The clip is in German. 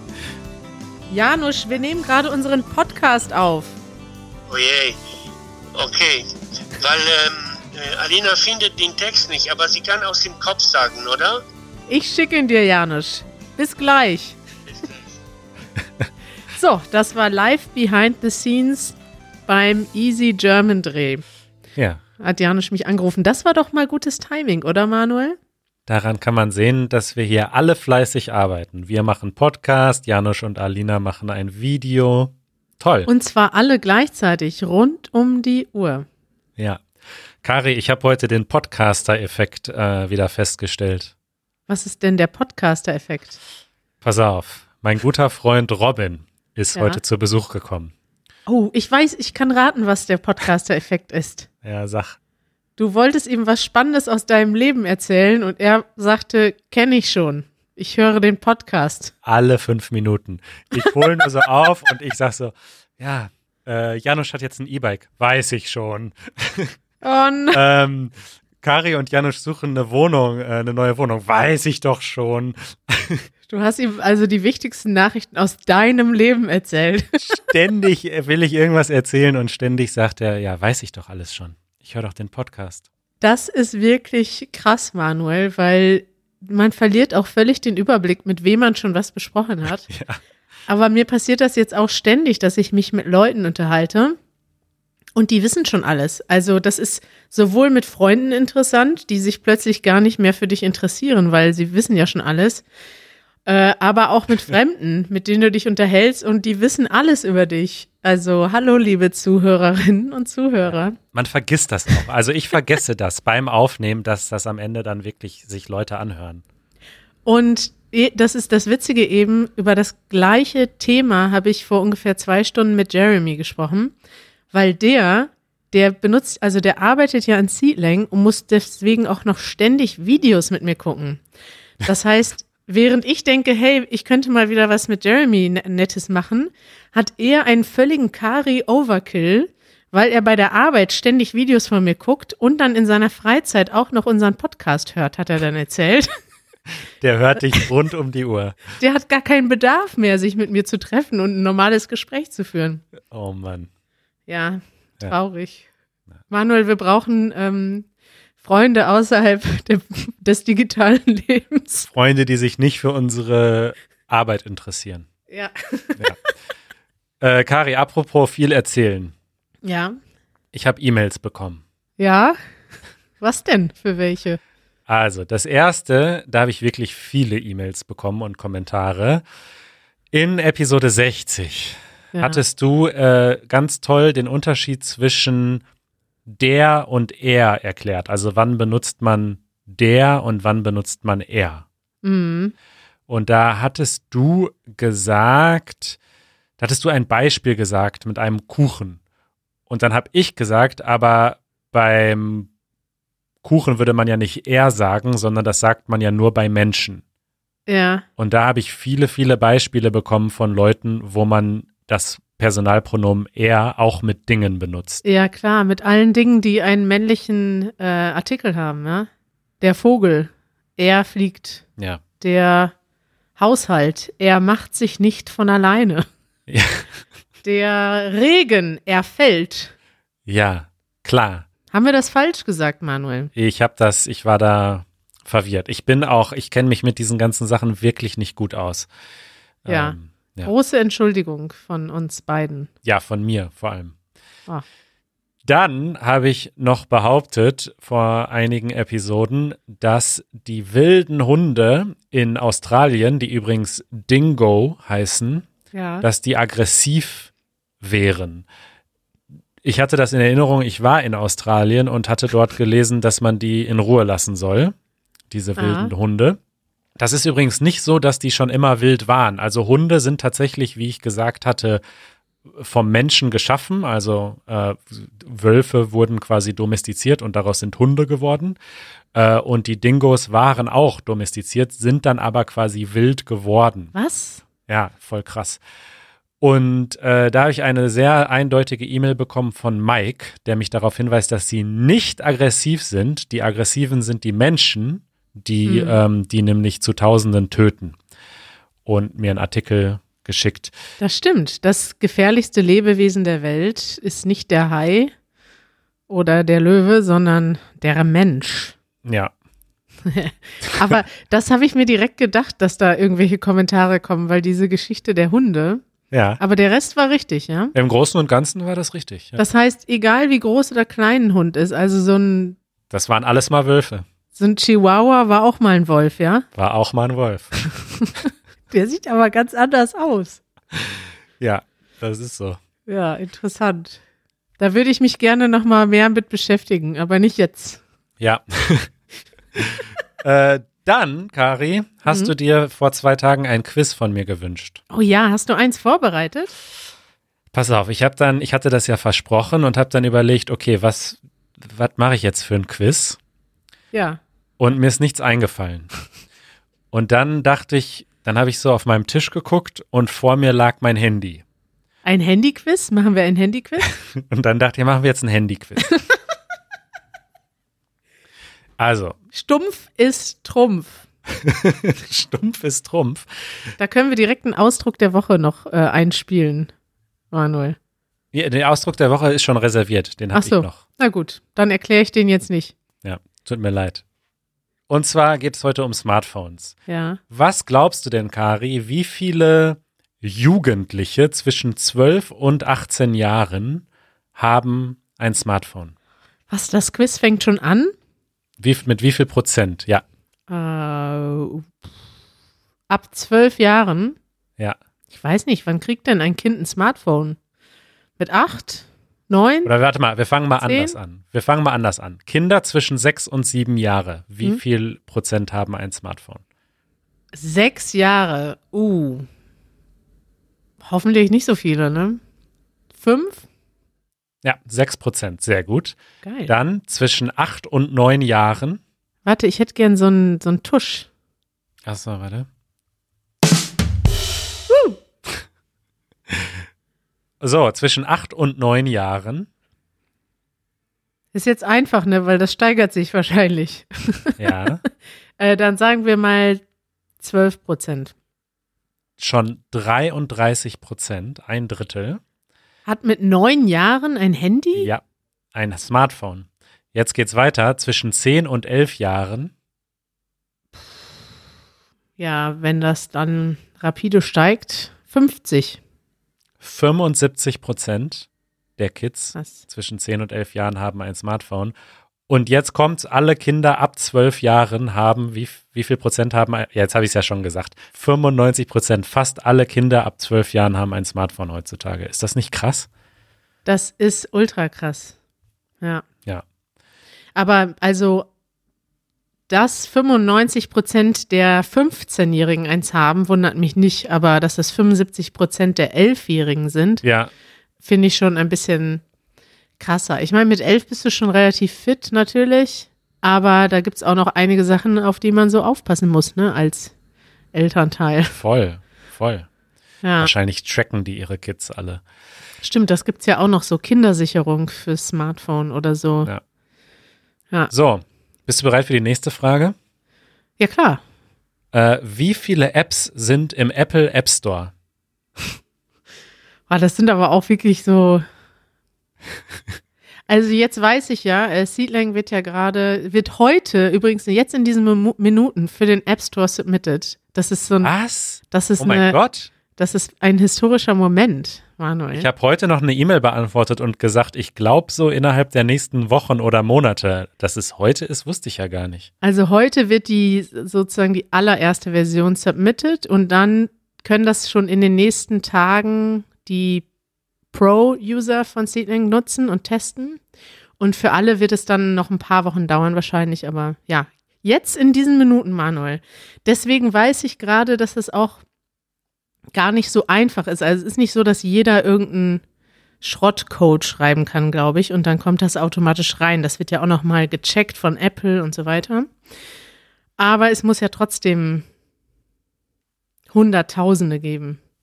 Janusz, wir nehmen gerade unseren Podcast auf. Oh je. Okay. Weil ähm, äh, Alina findet den Text nicht, aber sie kann aus dem Kopf sagen, oder? Ich schicke ihn dir, Janusz. Bis gleich. so, das war live behind the scenes beim Easy German Dreh. Ja. Hat Janusz mich angerufen. Das war doch mal gutes Timing, oder Manuel? Daran kann man sehen, dass wir hier alle fleißig arbeiten. Wir machen Podcast, Janusz und Alina machen ein Video. Toll. Und zwar alle gleichzeitig, rund um die Uhr. ja. Kari, ich habe heute den Podcaster-Effekt äh, wieder festgestellt. Was ist denn der Podcaster-Effekt? Pass auf, mein guter Freund Robin ist Ja. heute zu Besuch gekommen. Oh, ich weiß, ich kann raten, was der Podcaster-Effekt ist. Ja, sag. Du wolltest ihm was Spannendes aus deinem Leben erzählen und er sagte, kenne ich schon. Ich höre den Podcast. alle fünf Minuten. Ich hole nur so auf und ich sag so, ja, äh, Janusz hat jetzt ein E-Bike, weiß ich schon. Und Ähm, Kari und Janusz suchen eine Wohnung, äh, eine neue Wohnung, weiß ich doch schon. du hast ihm also die wichtigsten Nachrichten aus deinem Leben erzählt. Ständig will ich irgendwas erzählen und ständig sagt er, ja, weiß ich doch alles schon. Ich höre doch den Podcast. Das ist wirklich krass, Manuel, weil man verliert auch völlig den Überblick, mit wem man schon was besprochen hat. Ja. Aber mir passiert das jetzt auch ständig, dass ich mich mit Leuten unterhalte und die wissen schon alles. Also das ist sowohl mit Freunden interessant, die sich plötzlich gar nicht mehr für dich interessieren, weil sie wissen ja schon alles. Äh, aber auch mit Fremden, mit denen du dich unterhältst und die wissen alles über dich. Also hallo, liebe Zuhörerinnen und Zuhörer. Man vergisst das auch. Also ich vergesse das beim Aufnehmen, dass das am Ende dann wirklich sich Leute anhören. Und e- das ist das Witzige eben, über das gleiche Thema habe ich vor ungefähr zwei Stunden mit Jeremy gesprochen, weil der, der benutzt, also der arbeitet ja an Seedlang und muss deswegen auch noch ständig Videos mit mir gucken. Das heißt, während ich denke, hey, ich könnte mal wieder was mit Jeremy N- Nettes machen, hat er einen völligen Kari-Overkill, weil er bei der Arbeit ständig Videos von mir guckt und dann in seiner Freizeit auch noch unseren Podcast hört, hat er dann erzählt. Der hört dich rund um die Uhr. Der hat gar keinen Bedarf mehr, sich mit mir zu treffen und ein normales Gespräch zu führen. Oh Mann. Ja, Ja. traurig. Manuel, wir brauchen ähm, Freunde außerhalb der, des digitalen Lebens. Freunde, die sich nicht für unsere Arbeit interessieren. Ja. Äh, Kari, apropos viel erzählen. Ja. Ich habe E-Mails bekommen. Ja. Was denn? Für welche? Also, das erste, da habe ich wirklich viele E-Mails bekommen und Kommentare. In Episode 60 Ja. hattest du äh, ganz toll den Unterschied zwischen der und er erklärt. Also, wann benutzt man der und wann benutzt man er? Mhm. Und da hattest du gesagt, da hattest du ein Beispiel gesagt mit einem Kuchen. Und dann habe ich gesagt, aber beim Kuchen würde man ja nicht er sagen, sondern das sagt man ja nur bei Menschen. Ja. Und da habe ich viele, viele Beispiele bekommen von Leuten, wo man das Personalpronomen er auch mit Dingen benutzt. Ja, klar. Mit allen Dingen, die einen männlichen äh, Artikel haben, ja. Der Vogel. Er fliegt. Ja. Der Haushalt. Er macht sich nicht von alleine. Ja, Der Regen, er fällt. ja klar. Haben wir das falsch gesagt, Manuel? Ich habe das, ich war da verwirrt. Ich bin auch, ich kenne mich mit diesen ganzen Sachen wirklich nicht gut aus. Ja. Ähm, ja. Große Entschuldigung von uns beiden. ja, von mir vor allem. Ah. Dann habe ich noch behauptet vor einigen Episoden, dass die wilden Hunde in Australien, die übrigens Dingo heißen, Ja. dass die aggressiv wären. Ich hatte das in Erinnerung, ich war in Australien und hatte dort gelesen, dass man die in Ruhe lassen soll, diese wilden Hunde. Das ist übrigens nicht so, dass die schon immer wild waren. Also Hunde sind tatsächlich, wie ich gesagt hatte, vom Menschen geschaffen. Also äh, Wölfe wurden quasi domestiziert und daraus sind Hunde geworden. Äh, und die Dingos waren auch domestiziert, sind dann aber quasi wild geworden. Was? Ja, voll krass. Und äh, da habe ich eine sehr eindeutige E-Mail bekommen von Mike, der mich darauf hinweist, dass sie nicht aggressiv sind. Die Aggressiven sind die Menschen, die, Mhm. ähm, die nämlich zu Tausenden töten. Und mir einen Artikel geschickt. Das stimmt. Das gefährlichste Lebewesen der Welt ist nicht der Hai oder der Löwe, sondern der Mensch. Ja, Aber das habe ich mir direkt gedacht, dass da irgendwelche Kommentare kommen, weil diese Geschichte der Hunde. ja. Aber der Rest war richtig, ja? Im Großen und Ganzen war das richtig. Ja. Das, Das heißt, egal wie groß oder klein ein Hund ist, also so ein, waren alles mal Wölfe. so ein Chihuahua war auch mal ein Wolf, ja? War auch mal ein Wolf. Der sieht aber ganz anders aus. ja, das ist so. Ja, interessant. Da würde ich mich gerne noch mal mehr mit beschäftigen, aber nicht jetzt. Ja. äh, dann, Kari, hast Mhm. du dir vor zwei Tagen ein Quiz von mir gewünscht. Oh ja, hast du eins vorbereitet? Pass auf, ich habe dann, ich hatte das ja versprochen und habe dann überlegt, okay, was, was mache ich jetzt für ein Quiz? Ja. Und mir ist nichts eingefallen. Und dann dachte ich, dann habe ich so auf meinem Tisch geguckt und vor mir lag mein Handy. Ein Handyquiz? Machen wir ein Handyquiz? Und dann dachte ich, machen wir jetzt ein Handy-Quiz. also, Stumpf ist Trumpf. stumpf ist Trumpf. Da können wir direkt einen Ausdruck der Woche noch äh, einspielen, Manuel. Ja, der Ausdruck der Woche ist schon reserviert, den Ach habe ich so. noch. Na gut, dann erkläre ich den jetzt nicht. Ja, tut mir leid. Und zwar geht es heute um Smartphones. Ja. Was glaubst du denn, Kari, wie viele Jugendliche zwischen 12 und 18 Jahren haben ein Smartphone? Was, das Quiz fängt schon an? Wie, mit wie viel Prozent? Ja, Äh, ab zwölf Jahren? ja. Ich weiß nicht, wann kriegt denn ein Kind ein Smartphone? Mit acht? Neun? Oder warte mal, wir fangen mal Zehn? anders an. Wir fangen mal anders an. Kinder zwischen 6 und 7 Jahre, wie Hm. viel Prozent haben ein Smartphone? Sechs Jahre. Uh. Hoffentlich nicht so viele, ne? Fünf? Ja, 6 Prozent, sehr gut. Geil. Dann zwischen 8 und 9 Jahren. Warte, ich hätte gern so einen so einen Tusch. Achso, warte. So, zwischen 8 und 9 Jahren. Ist jetzt einfach, ne? Weil das steigert sich wahrscheinlich. Ja. Äh, dann sagen wir mal 12 Prozent. schon 33 Prozent, ein Drittel. Hat mit neun Jahren ein Handy? Ja, ein Smartphone. Jetzt geht's weiter. Zwischen 10 und 11 Jahren. Ja, wenn das dann rapide steigt, 50. 75 Prozent der Kids Was? zwischen 10 und 11 Jahren haben ein Smartphone. Und jetzt kommt's, alle Kinder ab 12 Jahren haben, wie, f- wie viel Prozent haben, ein- ja, jetzt habe ich es ja schon gesagt, 95 Prozent, fast alle Kinder ab 12 Jahren haben ein Smartphone heutzutage. Ist das nicht krass? Das ist ultra krass. Ja. Ja. Aber also, dass 95 Prozent der 15-Jährigen eins haben, wundert mich nicht. Aber dass das 75 Prozent der 11-Jährigen sind, Ja, finde ich schon ein bisschen krasser. Ich meine, mit elf bist du schon relativ fit natürlich, aber da gibt es auch noch einige Sachen, auf die man so aufpassen muss, ne, als Elternteil. voll, voll. Ja, Wahrscheinlich tracken die ihre Kids alle. stimmt, das gibt es ja auch noch so Kindersicherung fürs Smartphone oder so. Ja. Ja, So, bist du bereit für die nächste Frage? klar. Äh, wie viele Apps sind im Apple App Store? Boah, Ah, das sind aber auch wirklich so. Also jetzt weiß ich ja, äh, Seedlang wird ja gerade, wird heute übrigens jetzt in diesen Minu- Minuten für den App Store submitted. Das ist so ein, Was? das ist Oh mein eine, Gott. Das ist ein historischer Moment, Manuel. Ich habe heute noch eine E-Mail beantwortet und gesagt, ich glaube so innerhalb der nächsten Wochen oder Monate. Dass es heute ist, wusste ich ja gar nicht. also heute wird die sozusagen die allererste Version submitted und dann können das schon in den nächsten Tagen die Pro-User von Seedling nutzen und testen. Und für alle wird es dann noch ein paar Wochen dauern wahrscheinlich, aber ja, jetzt in diesen Minuten, Manuel. Deswegen weiß ich gerade, dass es auch gar nicht so einfach ist. Also es ist nicht so, dass jeder irgendeinen Schrottcode schreiben kann, glaube ich, und dann kommt das automatisch rein. Das wird ja auch noch mal gecheckt von Apple und so weiter. Aber es muss ja trotzdem Hunderttausende geben.